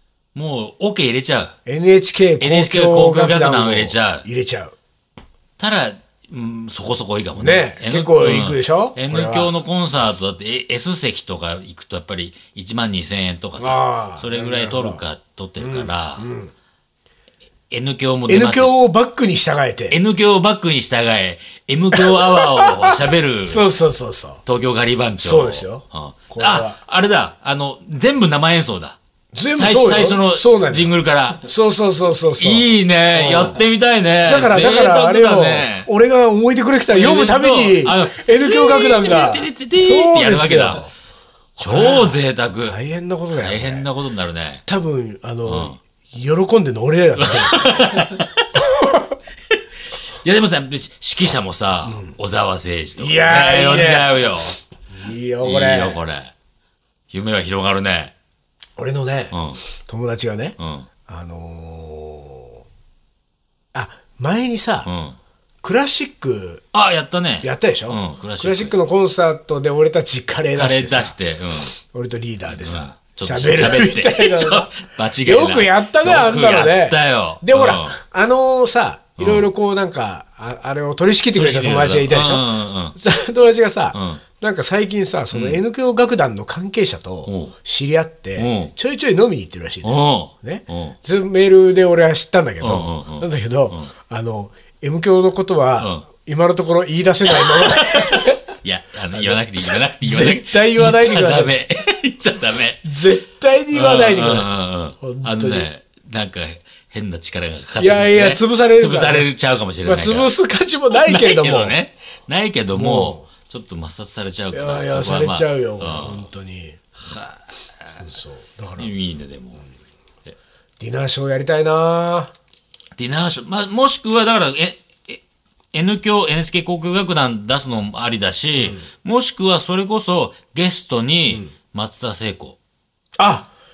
もう、オ、ケ入れちゃう。 NHK 交 NHK 響楽交響楽団団を入を入れれちちゃゃうう。入れちゃう。ただ、うん、そこそこいいかもねね。N- 結構行くでしょうんこれは ?N 響のコンサートだってえ S 席とか行くとやっぱり1万2000円とかあさー、それぐらい取るか、取ってるから、N 響も出 N ます。響をバックに従えて。 N 響をバックに従え、M 響アワーを喋る そうそうそうそう。東京ガリバン長。そうですようんこれはあ、あれだ、あの、全部生演奏だ。全部最そうよ最初そうなののジングルから。そうそうそうそうそう。いいねう、んやってみたいね。だから、だから、あれ贅を沢だね、俺が思い出コレクター読むためにあの、 N 教楽団が、テレテレテレテレってそやうでるわすけだよ。。超贅沢。大変なことだよ、ね。大変なことになるね。多分、あの、喜んでるの俺らだね。いやでもさ、指揮者もさ、小沢誠二とかね。いやーいいね呼んじゃうよ。いいよ、いいこれ。よ、これ。夢は広がるね。俺のね、うん。友達がね、うん。あのーあ、前にさ、うん。クラシックあ、やったね。やったでしょ、うんククララシックシックのコンサートで俺たちカレーカ出しレーてさ出して。うん。俺とリーダーでさ、ちょっと喋るみたいなちょっと間違いなよいくやったね、あんたのよくね。やったよで、ほうらん、あのさ、いろいろこうなんか、ああれを取り仕切ってくれた友達がいたでしうんょうんさ 友達がさ、うんなんか最近さ、その N 教楽団の関係者うとん知り合っうんて、ちょいちょい飲みに行ってるらしいうん。ね。おうねうん。それメールで俺は知ったんだけどうんうんうん、なんだけど、あの、M 教のことは、今のところ言い出せないまま。 いや、あの、言わなくていい、言わなくていい、言わなくていい。絶対言わないでください言っちゃダメ。言っちゃダメ。絶対に言わないでください。うんうんうんうんあ本の当にね、なんか変な力がかかってくるねいやいや潰されるから潰されちゃうかもしれまなあ、いから。潰す価値もないけれども。ないね。ないけども、ちょっと抹殺されちゃういかやら。いや、そこさはれまあちゃうよ、ん本当に。そうそう。だから、いいね、でも。ディナーショーやりたいなディナーショー、まあ、もしくは、だから、え、え N 響 NSK 航空楽団出すのもありだし、もしくはそれこそゲストに松田聖子。あ